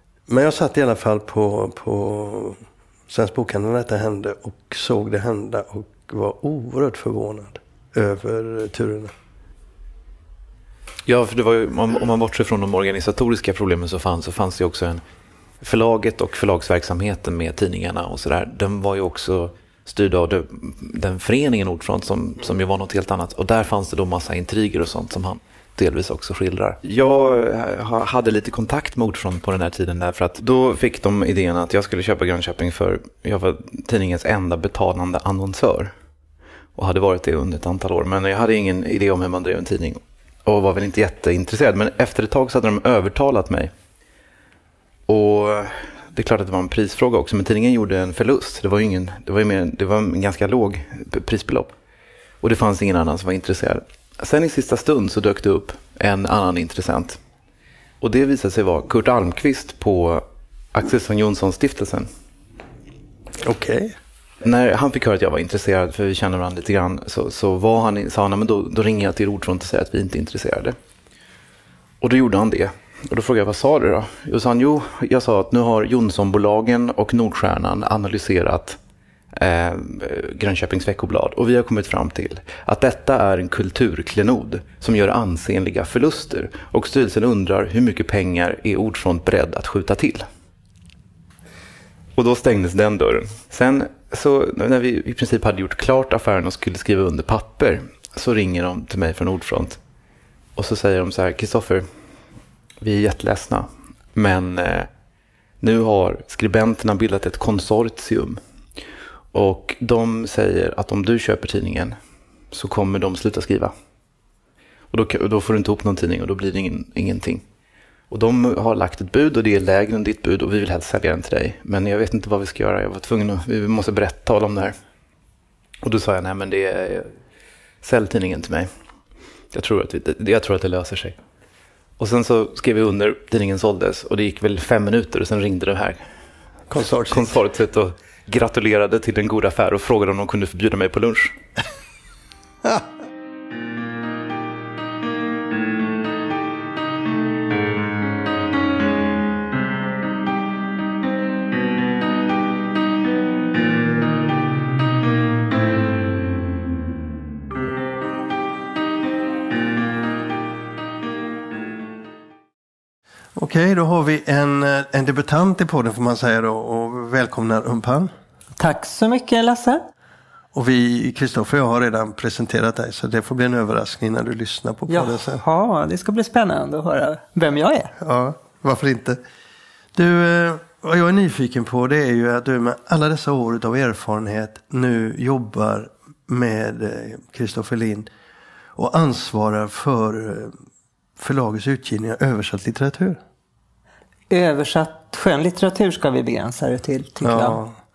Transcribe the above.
Men jag satt i alla fall på, på Svensk Bokhandel när detta hände och såg det hända och var oerhört förvånad över turerna. Ja, för det var ju, om, om man bortser från de organisatoriska problemen så fanns, så fanns det också en förlaget och förlagsverksamheten med tidningarna och sådär. Den var ju också styrd av den föreningen Ordfront som, som ju var något helt annat. Och där fanns det då massa intriger och sånt som han delvis också skildrar. Jag eh, hade lite kontakt med Ordfront på den här tiden därför att då fick de idén att jag skulle köpa Grönköping för jag var tidningens enda betalande annonsör. Och hade varit det under ett antal år. Men jag hade ingen idé om hur man drev en tidning. Och var väl inte jätteintresserad. Men efter ett tag så hade de övertalat mig. Och det är klart att det var en prisfråga också. Men tidningen gjorde en förlust. Det var ju ingen, det var ju mer, det var en ganska låg prisbelopp. Och det fanns ingen annan som var intresserad. Sen i sista stund så dök det upp en annan intressent. Och det visade sig vara Kurt Almqvist på Axelsson Johnson-stiftelsen. Okej. när han fick höra att jag var intresserad, för vi känner varandra lite grann, så, så var han, sa han, men då, då ringer jag till Ordfront och säger att vi inte är intresserade. Och då gjorde han det. Och då frågade jag, vad sa du då? Och sa han, jo, jag sa att nu har Jonssonbolagen och Nordstjärnan analyserat eh, Grönköpings veckoblad och vi har kommit fram till att detta är en kulturklenod som gör ansenliga förluster. Och styrelsen undrar hur mycket pengar är Ordfront beredd att skjuta till? Och då stängdes den dörren. Sen så när vi i princip hade gjort klart affären och skulle skriva under papper så ringer de till mig från Ordfront. Och så säger de så här, Kristoffer, vi är jätteledsna. Men eh, nu har skribenterna bildat ett konsortium. Och de säger att om du köper tidningen så kommer de sluta skriva. Och då, då får du inte ihop någon tidning och då blir det ingen, ingenting. Och de har lagt ett bud och det är lägre än ditt bud och vi vill helst sälja den till dig. Men jag vet inte vad vi ska göra. Jag var tvungen att, vi måste berätta, om det här. Och då sa jag, nej men det är, sälj tidningen till mig. Jag tror, att vi, jag tror att det löser sig. Och sen så skrev vi under, tidningen såldes och det gick väl fem minuter och sen ringde det här konsortiet, konsortiet och gratulerade till en god affär och frågade om de kunde förbjuda mig på lunch. Okej, då har vi en, eh, en debutant i podden får man säga då och välkomnar Umpan. Tack så mycket Lasse. Och vi, Kristoffer och jag har redan presenterat dig så det får bli en överraskning när du lyssnar på podden sen. Ja, det ska bli spännande att höra vem jag är. Ja, varför inte. Du, eh, vad jag är nyfiken på det är ju att du med alla dessa år av erfarenhet nu jobbar med Kristoffer Lind och ansvarar för förlagets utgivning av översatt litteratur. Översatt skönlitteratur ska vi begränsa det till, tycker ja. jag.